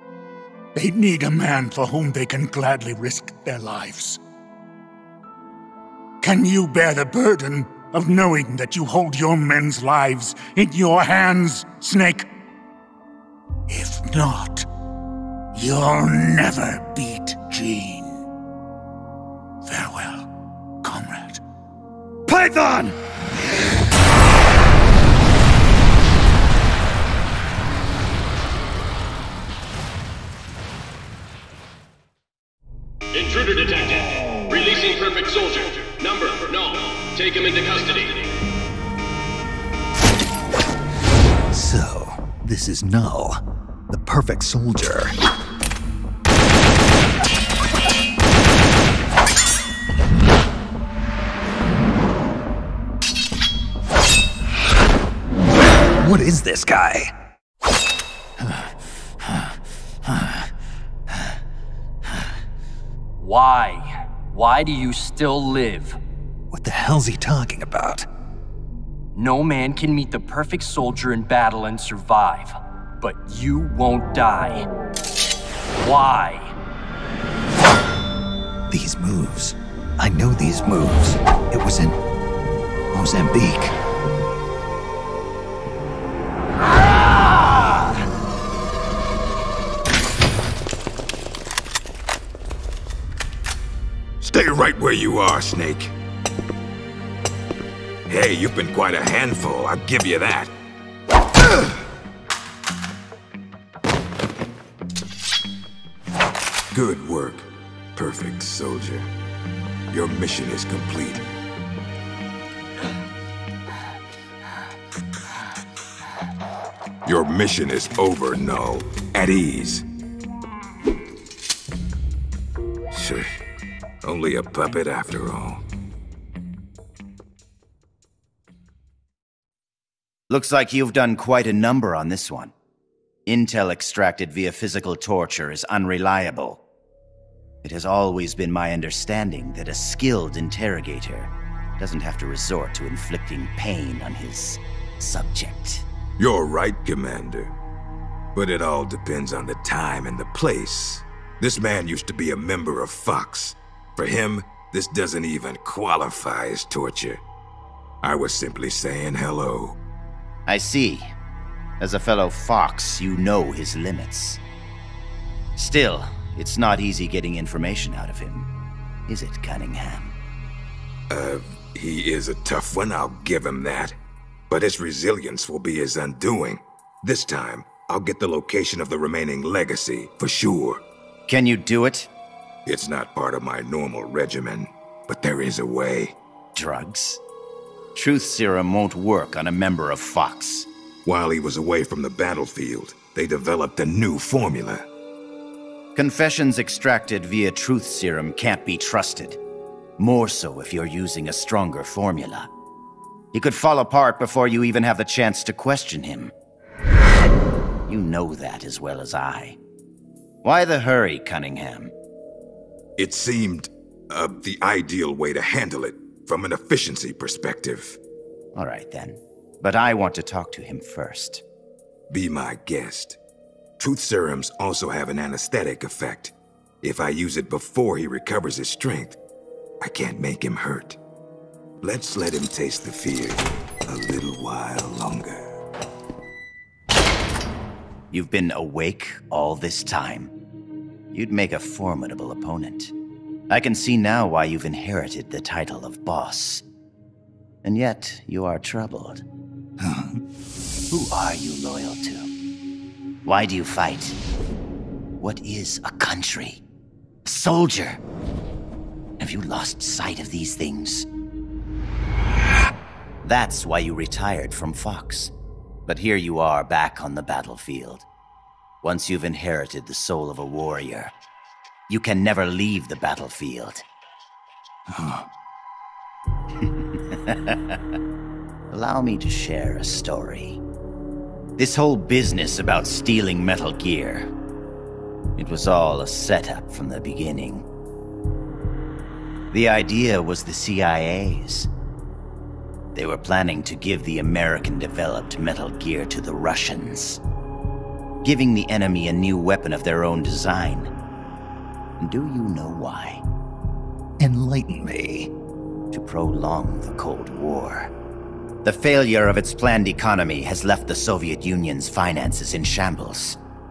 They need a man for whom they can gladly risk their lives. Can you bear the burden of knowing that you hold your men's lives in your hands, Snake? If not, you'll never beat Gene. Farewell, comrade. Python! Intruder detected. Releasing Perfect Soldier. Number, no. Take him into custody. So, this is Null, the perfect soldier. What is this guy? Why? Why do you still live? What the hell's he talking about? No man can meet the perfect soldier in battle and survive, but you won't die. Why? These moves. I know these moves. It was in Mozambique. Stay right where you are, Snake. Hey, you've been quite a handful, I'll give you that. Good work, perfect soldier. Your mission is complete. Your mission is over, Null. At ease. Only a puppet after all. Looks like you've done quite a number on this one. Intel extracted via physical torture is unreliable. It has always been my understanding that a skilled interrogator doesn't have to resort to inflicting pain on his subject. You're right, Commander. But it all depends on the time and the place. This man used to be a member of Fox. For him, this doesn't even qualify as torture. I was simply saying hello. I see. As a fellow Fox, you know his limits. Still, it's not easy getting information out of him, is it, Cunningham? Uh, he is a tough one, I'll give him that. But his resilience will be his undoing. This time, I'll get the location of the remaining legacy, for sure. Can you do it? It's not part of my normal regimen, but there is a way. Drugs? Truth serum won't work on a member of Fox. While he was away from the battlefield, they developed a new formula. Confessions extracted via truth serum can't be trusted. More so if you're using a stronger formula. He could fall apart before you even have the chance to question him. You know that as well as I. Why the hurry, Cunningham? It seemed uh, the ideal way to handle it from an efficiency perspective. All right then. But I want to talk to him first. Be my guest. Truth serums also have an anesthetic effect. If I use it before he recovers his strength, I can't make him hurt. Let's let him taste the fear a little while longer. You've been awake all this time. You'd make a formidable opponent. I can see now why you've inherited the title of boss. And yet, you are troubled. Who are you loyal to? Why do you fight? What is a country? A soldier? Have you lost sight of these things? That's why you retired from Fox. But here you are back on the battlefield. Once you've inherited the soul of a warrior, you can never leave the battlefield. Hmm. Allow me to share a story. This whole business about stealing Metal Gear, it was all a setup from the beginning. The idea was the CIA's. They were planning to give the American developed Metal Gear to the Russians, giving the enemy a new weapon of their own design. Do you know why? Enlighten me. To prolong the Cold War. The failure of its planned economy has left the Soviet Union's finances in shambles.